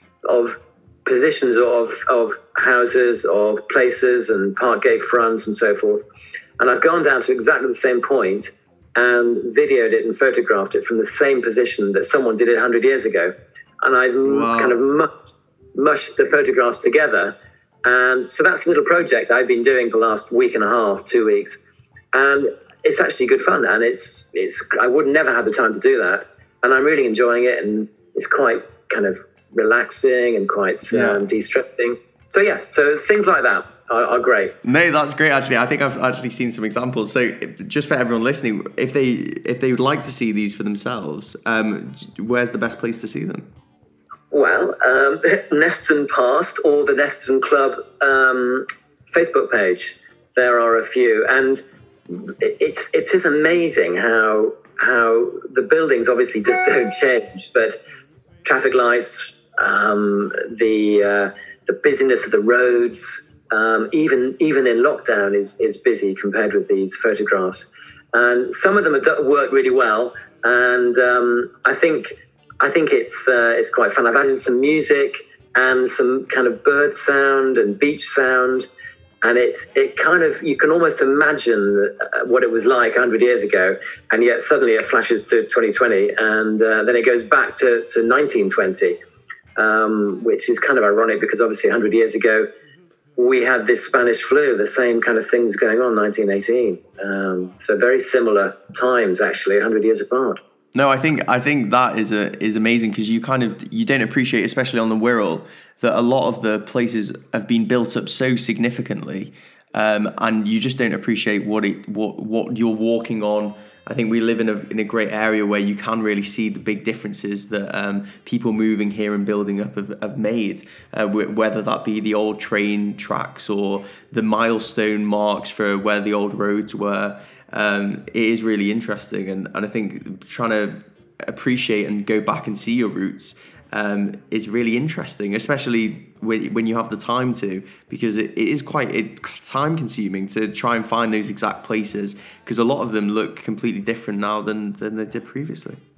of positions of of houses, of places, and Parkgate fronts, and so forth. And I've gone down to exactly the same point and videoed it and photographed it from the same position that someone did it 100 years ago. And I've Wow. kind of mu- mushed the photographs together. And so that's a little project I've been doing for the last week and a half, two weeks. And it's actually good fun. And it's, it's I would never have the time to do that. And I'm really enjoying it. And it's quite kind of relaxing and quite Yeah. um, de stressing. So, yeah, so things like that are, are great. No, that's great. Actually, I think I've actually seen some examples. So, just for everyone listening, if they if they would like to see these for themselves, um, where's the best place to see them? Well, um, Neston Past or the Neston Club um, Facebook page. There are a few, and it's it is amazing how how the buildings obviously just don't change, but traffic lights, um, the uh, the busyness of the roads, um, even even in lockdown is is busy compared with these photographs, and some of them worked really well, and um, I think I think it's uh, it's quite fun. I've added some music and some kind of bird sound and beach sound, and it it kind of you can almost imagine uh, what it was like 100 years ago, and yet suddenly it flashes to 2020, and uh, then it goes back to, to 1920, um, which is kind of ironic because obviously 100 years ago we had this Spanish flu, the same kind of things going on 1918. Um, so very similar times, actually, 100 years apart. No, I think I think that is a is amazing because you kind of you don't appreciate, especially on the Wirral, that a lot of the places have been built up so significantly, um, and you just don't appreciate what it what what you're walking on. I think we live in a in a great area where you can really see the big differences that um, people moving here and building up have, have made, uh, whether that be the old train tracks or the milestone marks for where the old roads were um, it is really interesting. And, and I think trying to appreciate and go back and see your roots um, is really interesting, especially when, when you have the time to, because it, it is quite it, time consuming to try and find those exact places, because a lot of them look completely different now than, than they did previously.